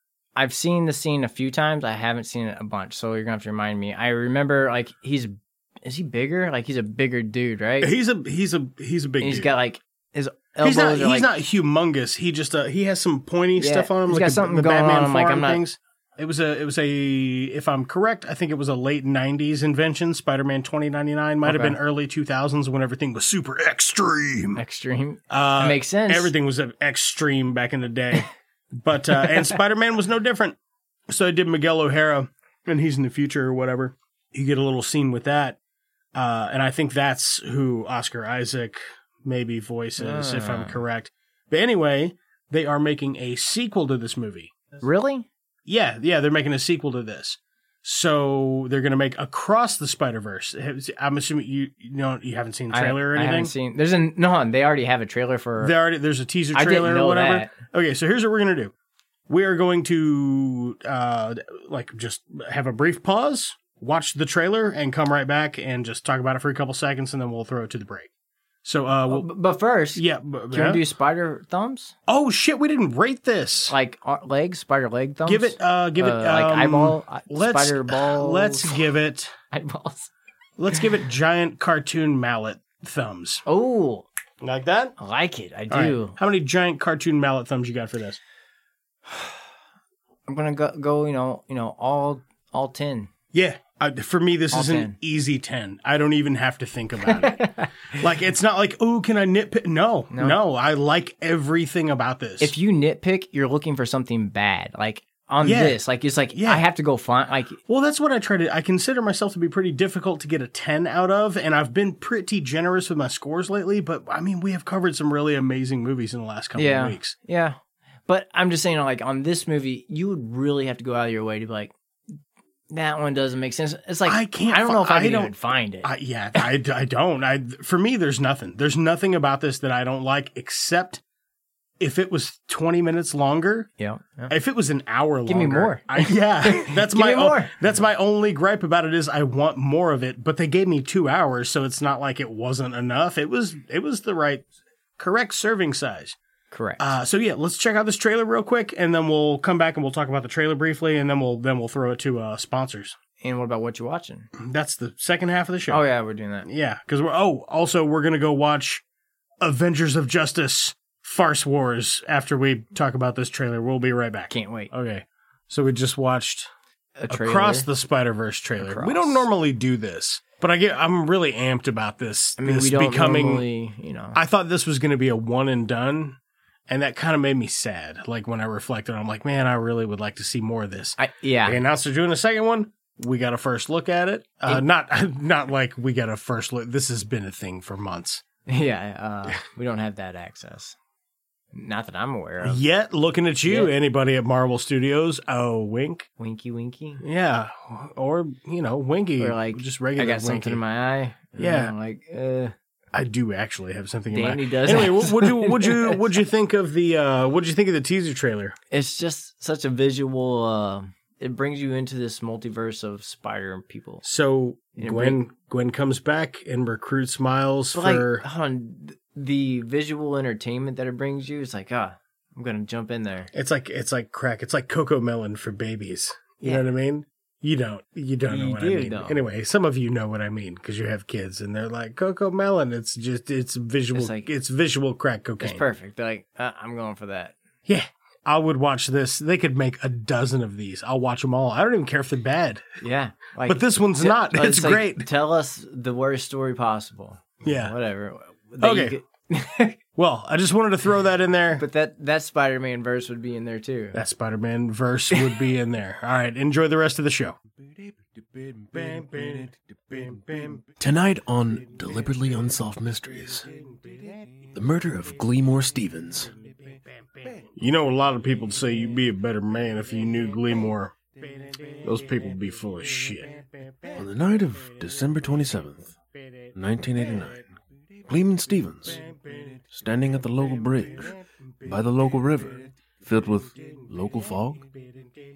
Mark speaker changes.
Speaker 1: I've seen the scene a few times. I haven't seen it a bunch, so you're gonna have to remind me. I remember like he's is he bigger? Like he's a bigger dude, right? And
Speaker 2: He's a he's a he's a big.
Speaker 1: He's
Speaker 2: dude.
Speaker 1: got like his elbows
Speaker 2: he's not
Speaker 1: are
Speaker 2: he's
Speaker 1: like
Speaker 2: not humongous. He just uh, he has some pointy
Speaker 1: Yeah,
Speaker 2: stuff on him.
Speaker 1: he's
Speaker 2: like
Speaker 1: got
Speaker 2: the-
Speaker 1: something
Speaker 2: the
Speaker 1: going
Speaker 2: Batman
Speaker 1: on, I'm like,
Speaker 2: farm
Speaker 1: I'm not-
Speaker 2: things. It was a it was a if I'm correct, I think it was a late '90s invention. Spider Man 2099 might have
Speaker 1: Okay.
Speaker 2: been early 2000s when everything was super extreme.
Speaker 1: extreme.
Speaker 2: Uh,
Speaker 1: That makes sense.
Speaker 2: Everything was extreme back in the day, but uh, and Spider Man was no different. So I did Miguel O'Hara, and he's in the future or whatever. You get a little scene with that, uh, and I think that's who Oscar Isaac maybe voices, if I'm
Speaker 1: Ah.
Speaker 2: correct. But anyway, they are making a sequel to this movie.
Speaker 1: Really?
Speaker 2: Yeah, yeah, they're making a sequel to this. So they're going to make Across the Spider Verse. I'm assuming you you know you haven't seen the
Speaker 1: I-
Speaker 2: trailer or
Speaker 1: I,
Speaker 2: anything.
Speaker 1: haven't seen. There's a no. They already have a trailer for.
Speaker 2: There already, there's a teaser
Speaker 1: I didn't
Speaker 2: trailer or
Speaker 1: know
Speaker 2: whatever.
Speaker 1: that.
Speaker 2: Okay, so here's what we're gonna do. We are going to uh like just have a brief pause, watch the trailer, and come right back and just talk about it for a couple seconds, and then we'll throw it to the break. So uh, we'll,
Speaker 1: B- but first,
Speaker 2: yeah, but,
Speaker 1: do you want to do spider thumbs?
Speaker 2: oh shit, we didn't rate this.
Speaker 1: Like ar- legs, spider leg thumbs.
Speaker 2: give it, uh, give it,
Speaker 1: Uh, like
Speaker 2: um,
Speaker 1: eyeball, eye-
Speaker 2: Let's uh,
Speaker 1: spider balls.
Speaker 2: let's give it,
Speaker 1: eyeballs.
Speaker 2: let's give it giant cartoon mallet thumbs
Speaker 1: Oh,
Speaker 2: like that.
Speaker 1: I like it. I
Speaker 2: All right.
Speaker 1: do.
Speaker 2: How many giant cartoon mallet thumbs you got for this?
Speaker 1: I'm gonna go, go. You know, you know, all all ten.
Speaker 2: Yeah. Uh, for me, this
Speaker 1: All
Speaker 2: is an
Speaker 1: 10.
Speaker 2: easy 10. I don't even have to think about it. like, it's not like, oh, can I nitpick? No, no,
Speaker 1: No.
Speaker 2: I like everything about this.
Speaker 1: If you nitpick, you're looking for something bad. Like on
Speaker 2: Yeah.
Speaker 1: this, like it's like
Speaker 2: Yeah.
Speaker 1: I have to go find. Like
Speaker 2: well, that's what I try to. I consider myself to be pretty difficult to get a 10 out of, and I've been pretty generous with my scores lately, but I mean, we have covered some really amazing movies in the last couple
Speaker 1: yeah,
Speaker 2: of weeks.
Speaker 1: yeah. But I'm just saying, like on this movie, you would really have to go out of your way to be like, that one doesn't make sense. It's like
Speaker 2: I can't
Speaker 1: I don't
Speaker 2: fi-
Speaker 1: know if I,
Speaker 2: I
Speaker 1: can
Speaker 2: don't-
Speaker 1: even find it.
Speaker 2: I, yeah, I, I don't. I For me, there's nothing. There's nothing about this that I don't like, except if it was 20 minutes longer,
Speaker 1: yeah, yeah.
Speaker 2: If it was an hour
Speaker 1: Give me
Speaker 2: longer,
Speaker 1: more.
Speaker 2: I, yeah, that's
Speaker 1: Give
Speaker 2: my
Speaker 1: me
Speaker 2: o-
Speaker 1: more.
Speaker 2: that's my only gripe about it is I want more of it. But they gave me two hours, so it's not like it wasn't enough. It was it was the right correct serving size.
Speaker 1: correct.
Speaker 2: Uh, so yeah, let's check out this trailer real quick, and then we'll come back and we'll talk about the trailer briefly, and then we'll then we'll throw it to uh, sponsors.
Speaker 1: and what about what you're watching?
Speaker 2: That's the second half of the show.
Speaker 1: Oh yeah, we're doing that.
Speaker 2: yeah, because we're oh also we're gonna go watch Avengers of Justice Farce Wars after we talk about this trailer. We'll be right back.
Speaker 1: Can't wait.
Speaker 2: Okay. So we just watched
Speaker 1: A trailer.
Speaker 2: Across the Spider Verse trailer. We don't
Speaker 1: Across.
Speaker 2: normally do this, but I get I'm really amped about this.
Speaker 1: I mean,
Speaker 2: this
Speaker 1: we don't
Speaker 2: becoming.
Speaker 1: normally, you know.
Speaker 2: I thought this was going to be a one and done, and that kind of made me sad. Like when I reflected, I'm like, man, I really would like to see more of this.
Speaker 1: I, yeah.
Speaker 2: They announced they're doing a second one. We got a first look at it. Uh,
Speaker 1: It-
Speaker 2: not not like we got a first look. This has been a thing for months.
Speaker 1: Yeah, uh, we don't have that access. Not that I'm aware of.
Speaker 2: Yet looking at you,
Speaker 1: Yeah.
Speaker 2: anybody at Marvel Studios? Oh, wink.
Speaker 1: Winky, winky.
Speaker 2: Yeah, or you know, winky.
Speaker 1: Or like,
Speaker 2: just
Speaker 1: I
Speaker 2: regular.
Speaker 1: got
Speaker 2: winky.
Speaker 1: something in my eye. And
Speaker 2: Yeah.
Speaker 1: I'm like, uh,
Speaker 2: I do actually have something in
Speaker 1: Danny
Speaker 2: mind.
Speaker 1: does
Speaker 2: Anyway,
Speaker 1: have
Speaker 2: what would you would you
Speaker 1: something.
Speaker 2: would you think of the uh what would you think of the teaser trailer?
Speaker 1: it's just such a visual. Uh, it brings you into this multiverse of spider people.
Speaker 2: So
Speaker 1: Yeah,
Speaker 2: Gwen Gwen comes back and recruits Miles
Speaker 1: But
Speaker 2: for
Speaker 1: like, uh, hold on, th- the visual entertainment that it brings you is like, ah, I'm gonna jump in there.
Speaker 2: it's like it's like crack. It's like cocoa melon for babies. You
Speaker 1: Yeah.
Speaker 2: know what I mean? You don't. You don't know
Speaker 1: You
Speaker 2: what
Speaker 1: do,
Speaker 2: I mean.
Speaker 1: though.
Speaker 2: Anyway, some of you know what I mean because you have kids and they're like cocoa melon. It's just it's visual. It's,
Speaker 1: It's like-
Speaker 2: visual crack
Speaker 1: It's
Speaker 2: cocaine.
Speaker 1: perfect. They're like, ah, I'm going for that.
Speaker 2: Yeah. I would watch this. They could make a dozen of these. I'll watch them all. I don't even care if they're bad.
Speaker 1: Yeah, like,
Speaker 2: But this one's not.
Speaker 1: like,
Speaker 2: It's
Speaker 1: oh, like,
Speaker 2: great.
Speaker 1: tell us the worst story possible.
Speaker 2: Yeah.
Speaker 1: whatever. That you
Speaker 2: Okay.
Speaker 1: get-
Speaker 2: Well, I just wanted to throw that in there.
Speaker 1: But that that Spider Man verse would be in there too.
Speaker 2: that Spider Man verse would be in there. All right, enjoy the rest of the show.
Speaker 3: Tonight on Deliberately Unsolved Mysteries, the murder of Gleemore Stevens.
Speaker 2: You know, a lot of people say you'd be a better man if you knew Gleemore. Those people be full of shit.
Speaker 3: On the night of December 27th, 1989, Gleeman Stevens, standing at the local bridge by the local river, filled with local fog,